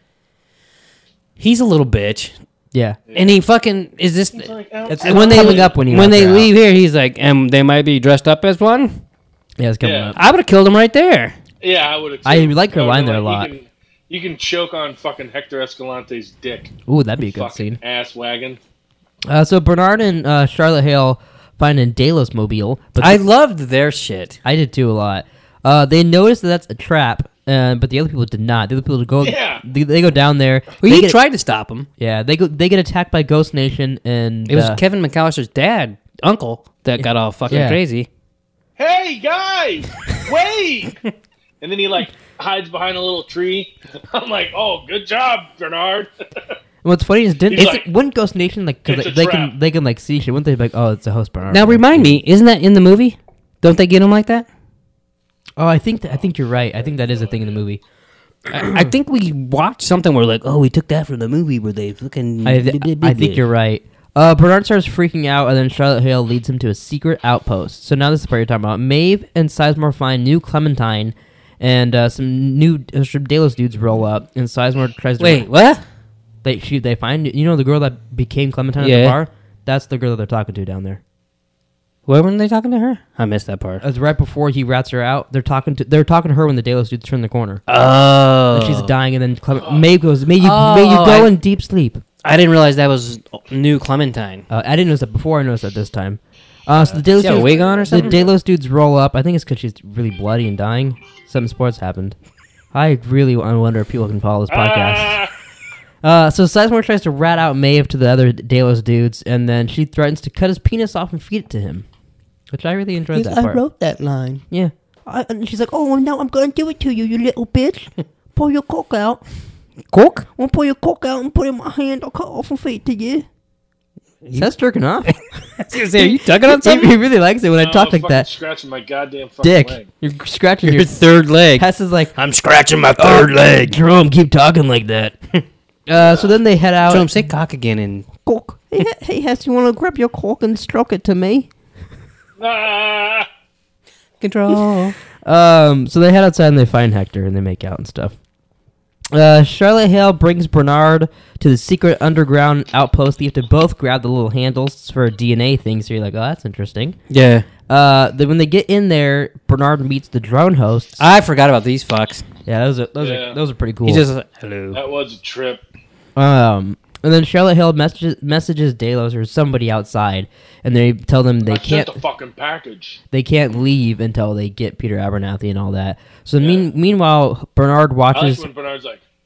He's a little bitch, Yeah. and he fucking is this. Like, oh, It's- when they coming up when he left they her out. leave here, he's like, um, they might be dressed up as one. Yeah, it's coming Yeah. up. I would have killed him right there. yeah, I would. Oh, I like her line there a lot. You can, you can choke on fucking Hector Escalante's dick. Ooh, that'd be a good fucking scene. ass wagon. Uh, so Bernard and uh, Charlotte Hale find a Delos mobile, but I I, loved their shit. I did too a lot. Uh, they notice that that's a trap, uh, but the other people did not. The other people go, Yeah. they, they go down there. they Well, he get, tried to stop him. yeah, they go, they get attacked by Ghost Nation, and It was uh, Kevin McAllister's dad, uncle, that got all fucking Yeah. crazy. Hey guys, wait! and then he like hides behind a little tree. I'm like, oh, good job, Bernard. what's funny is didn't He's isn't- like, wouldn't Ghost Nation like 'cause "It's they, a they trap." can they can like see shit? Wouldn't they be like, oh, it's a host Bernard? Now remind me, isn't that in the movie? Don't they get him like that? Oh, I think th- I think you're right. I think that is a thing in the movie. I, I think we watched something where like, oh, we took that from the movie where they fucking. I, th- I think you're right. Uh, Bernard starts freaking out, and then Charlotte Hale leads him to a secret outpost. So now this is the part you're talking about. Maeve and Sizemore find new Clementine, and uh, some new uh, Strip Delos dudes roll up, and Sizemore tries to Wait, what? They she, they find you know the girl that became Clementine at Yeah. the bar. That's the girl that they're talking to down there. Why weren't they talking to her? I missed that part. That's right before he rats her out. They're talking to they're talking to her when the Delos dudes turn the corner. Oh, And she's dying, and then Clement, Maeve goes, "May you may you Oh, go I- in deep sleep." I didn't realize that was new Clementine. Uh, I didn't notice that before. I noticed that this time. Uh, so the Delos She had a dudes- wig on or The something. Delos dudes roll up. I think it's because she's really bloody and dying. Something sports happened. I really I wonder if people can follow this podcast. Ah, Uh, so Sizemore tries to rat out Maeve to the other Delos dudes, and then she threatens to cut his penis off and feed it to him, which I really enjoyed that part. that line. yeah. I, and she's like, "Oh, well, now I'm gonna do it to you, you little bitch. pull your cock out. Cook? I'm gonna pull your cock out and put it in my hand. I'll cut off and feed it to you." That's jerking off. Are you tugging on he, he something? really likes it when I I'm talk like fucking that. Scratching my goddamn fucking Dick, leg. you're scratching your. Your third leg. Oh. Hess is like, I'm scratching my third leg. Jerome, keep talking like that. uh, so then they head out. Jerome, say cock again and cork. Hey, Hess, you want to grab your cork and stroke it to me? Ah! Control. Um, so they head outside and they find Hector and they make out and stuff. Uh, Charlotte Hale brings Bernard to the secret underground outpost. You have to both grab the little handles for DNA things. So you're like, oh, that's interesting. yeah. Uh, then when they get in there, Bernard meets the drone hosts. I forgot about these fucks. yeah, those are those Yeah. are those are pretty cool. He just hello. That was a trip. Um, and then Charlotte Hill messages, messages Delos or somebody outside, and they tell them they I can't sent the fucking package. they can't leave until they get Peter Abernathy and all that. So mean, meanwhile, Bernard I like watches. when Bernard's like,